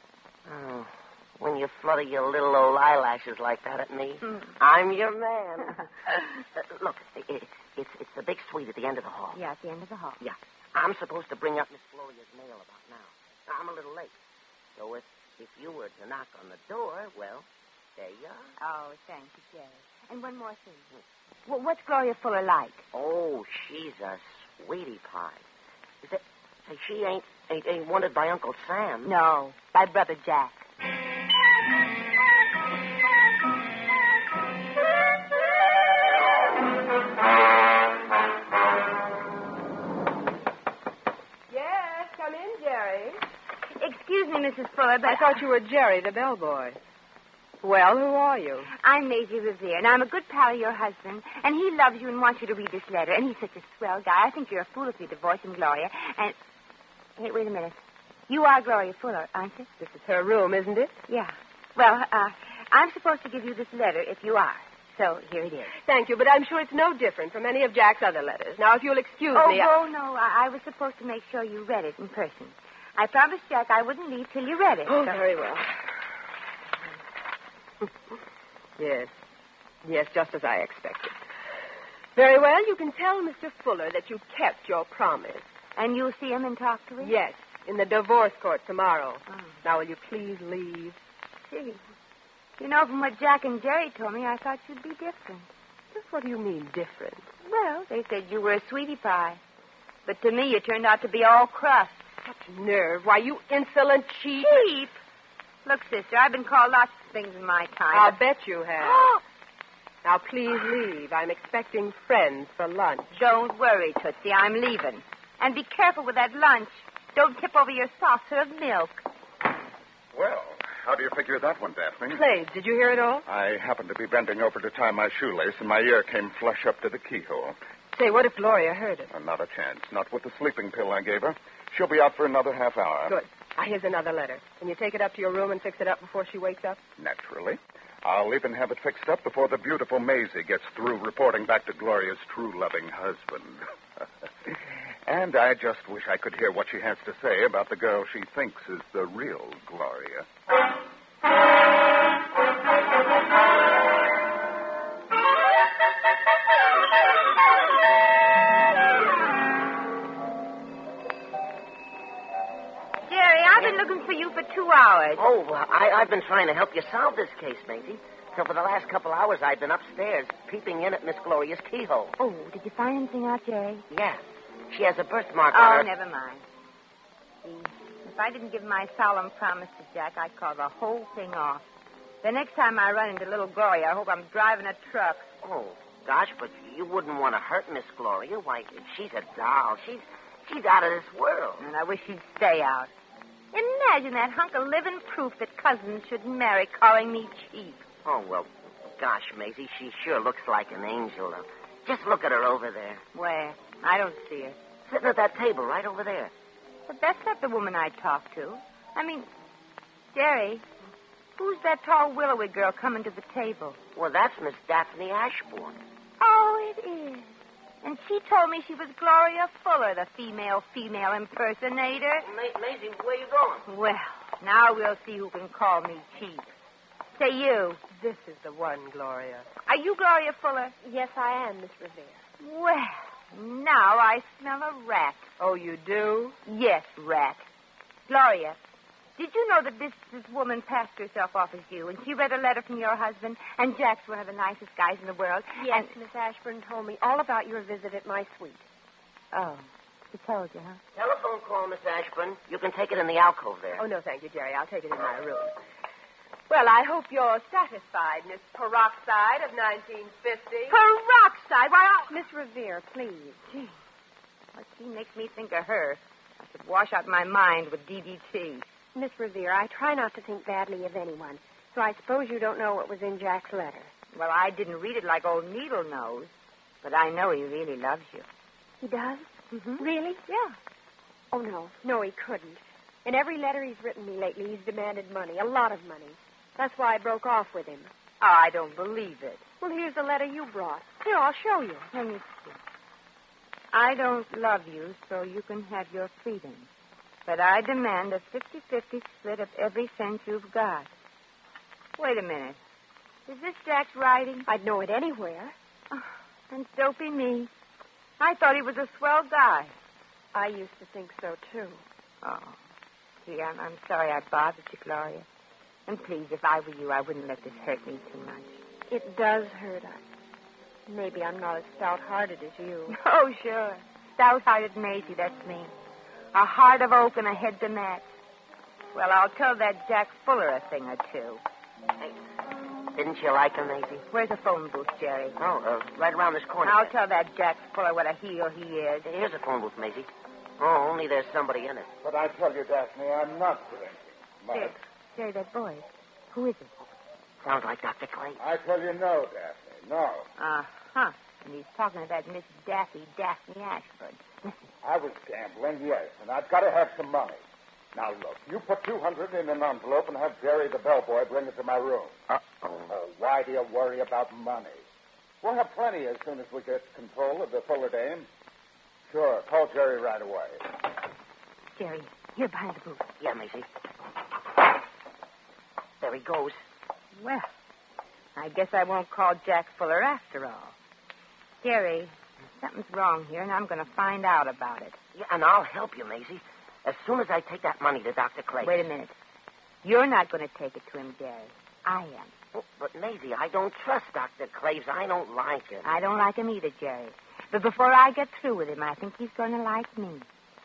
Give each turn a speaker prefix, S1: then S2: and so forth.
S1: Oh, when you flutter your little old eyelashes like that at me,
S2: Mm.
S1: I'm your man. Uh, look, i- i- it's, it's the big suite at the end of the hall.
S2: Yeah, at the end of the hall.
S1: Yeah. I'm supposed to bring up Miss Gloria's mail about now. I'm a little late. So if, if you were to knock on the door, well, there you are.
S2: Oh, thank you, Jerry. And one more thing. Wh- what's Gloria Fuller like?
S1: Oh, she's a sweetie pie. Is it, say, she ain't, ain't ain't wanted by Uncle Sam.
S2: No, by Brother Jack.
S3: Yes, come in, Jerry.
S2: Excuse me, Mrs. Fuller, but
S3: I thought you were Jerry, the bellboy. Well, who are you?
S2: I'm Maisie Revere, and I'm a good pal of your husband, and he loves you and wants you to read this letter, and he's such a swell guy. I think you're a fool if you divorce him, Gloria. And hey, wait a minute. You are Gloria Fuller, aren't you?
S3: This is her room, isn't it?
S2: Yeah. Well, uh, I'm supposed to give you this letter if you are. So here it is.
S3: Thank you, but I'm sure it's no different from any of Jack's other letters. Now, if you'll excuse
S2: oh
S3: me. I-
S2: no, no, I, I was supposed to make sure you read it in person. I promised Jack I wouldn't leave till you read it.
S3: Oh,
S2: so-
S3: very well. yes. Yes, just as I expected. Very well, you can tell Mr. Fuller that you kept your promise.
S2: And you'll see him and talk to him?
S3: Yes, in the divorce court tomorrow.
S2: Oh,
S3: Now, will you please leave?
S2: gee. You know, from what Jack and Jerry told me, I thought you'd be different.
S3: Just what do you mean, different?
S2: Well, they said you were a sweetie pie. But to me, you turned out to be all crust.
S3: Such nerve. Why, you insolent cheat.
S2: Cheap. Look, sister, I've been called lots of things in my
S3: I'll
S2: time. Oh,
S3: bet you have. now, please leave. I'm expecting friends for lunch.
S2: Don't worry, Tootsie. I'm leaving. And be careful with that lunch. Don't tip over your saucer of milk.
S4: Well, how do you figure that one, Daphne?
S3: Clay, did you hear it all?
S4: I happened to be bending over to tie my shoelace, and my ear came flush up to the keyhole.
S3: Say, what if Gloria heard it?
S4: Uh, Not a chance. Not with the sleeping pill I gave her. She'll be out for another half hour.
S3: Good. Ah, here's another letter. Can you take it up to your room and fix it up before she wakes up?
S4: Naturally. I'll even have it fixed up before the beautiful Maisie gets through reporting back to Gloria's true loving husband. and I just wish I could hear what she has to say about the girl she thinks is the real Gloria.
S2: Jerry, I've been looking for you for two hours.
S1: Oh, well, I, I've been trying to help you solve this case, Maisie. So for the last couple hours, I've been upstairs, peeping in at Miss Gloria's keyhole.
S2: Oh, did you find anything out, Jerry?
S1: Yeah. She has a birthmark on
S2: Oh,
S1: her.
S2: never mind. See, if I didn't give my solemn promise to Jack, I'd call the whole thing off. The next time I run into little Gloria, I hope I'm driving a truck.
S1: Oh, gosh, but you wouldn't want to hurt Miss Gloria. Why, she's a doll. She's she's out of this world.
S2: And I wish she'd stay out. Imagine that hunk of living proof that cousins shouldn't marry calling me cheap.
S1: Oh, well, gosh, Maisie, she sure looks like an angel. Just look at her over there.
S2: Where? I don't see her.
S1: Sitting at that table right over there.
S2: But that's not the woman I talked to. I mean, Jerry, who's that tall willowy girl coming to the table?
S1: Well, that's Miss Daphne Ashbourne.
S2: Oh, it is. And she told me she was Gloria Fuller, the female female impersonator.
S1: Ma- Maisie, where you going?
S2: Well, now we'll see who can call me cheap. Say you,
S3: This is the one, Gloria.
S2: are you Gloria Fuller?
S5: Yes, I am, Miss Revere.
S2: Well, now I smell a rat.
S3: Oh, you do?
S2: Yes, rat. Gloria, did you know that this, this woman passed herself off as you, and she read a letter from your husband, and Jack's one of the nicest guys in the world?
S5: Yes, Miss Ashburn told me all about your visit at my suite.
S2: Oh, she told you, huh?
S1: Telephone call, Miss Ashburn. You can take it in the alcove there.
S3: Oh, no, thank you, Jerry. I'll take it in my room. Well, I hope you're satisfied, Miss Peroxide of 1950.
S2: Peroxide, why, I...
S5: Miss Revere, please.
S2: Gee, what she makes me think of her. I should wash out my mind with DDT.
S5: Miss Revere, I try not to think badly of anyone, so I suppose you don't know what was in Jack's letter.
S2: Well, I didn't read it like old Needle knows, but I know he really loves you.
S5: He does?
S2: Mm-hmm.
S5: Really?
S2: Yeah.
S5: Oh, no. No, he couldn't. In every letter he's written me lately, he's demanded money, a lot of money. That's why I broke off with him.
S2: Oh, I don't believe it.
S5: Well, here's the letter you brought. Here, I'll show you.
S2: Let me see. I don't love you, so you can have your freedom. But I demand a 50-50 split of every cent you've got. Wait a minute. Is this Jack's writing?
S5: I'd know it anywhere.
S2: Oh, and dopey me. I thought he was a swell guy.
S5: I used to think so, too.
S2: Oh. Gee, I'm, I'm sorry I bothered you, Gloria. And please, if I were you, I wouldn't let this hurt me too much.
S5: It does hurt us. Maybe I'm not as stout-hearted as you.
S2: Oh, sure. Stout-hearted Maisie, that's me. A heart of oak and a head to match. Well, I'll tell that Jack Fuller a thing or two.
S1: Didn't you like her, Maisie?
S2: Where's the phone booth, Jerry?
S1: Oh, uh, right around this corner.
S2: I'll tell that Jack Fuller what a heel he is.
S1: Here's a phone booth, Maisie. Oh, only there's somebody in it.
S4: But I tell you, Daphne, I'm not drinking.
S2: Jerry, Jerry, that boy. Who is it?
S1: Sounds like Dr. Clay.
S4: I tell you no, Daphne, no.
S2: Uh-huh. And he's talking about Miss Daffy, Daphne Ashford.
S4: I was gambling, yes, and I've got to have some money. Now, look, you put 200 in an envelope and have Jerry the bellboy bring it to my room. Uh-oh. Why do you worry about money? We'll have plenty as soon as we get control of the Fuller Dame. Sure, call Jerry right away.
S2: Jerry, Here, behind the booth.
S1: Yeah, Maisie. There he goes.
S2: Well, I guess I won't call Jack Fuller after all. Jerry, something's wrong here, and I'm going to find out about it.
S1: Yeah, and I'll help you, Maisie. As soon as I take that money to Dr. Clay.
S2: Wait a minute. You're not going to take it to him, Jerry. I am.
S1: Oh, but Maisie, I don't trust Dr. Claves. I don't like him.
S2: I don't like him either, Jerry. But before I get through with him, I think he's going to like me.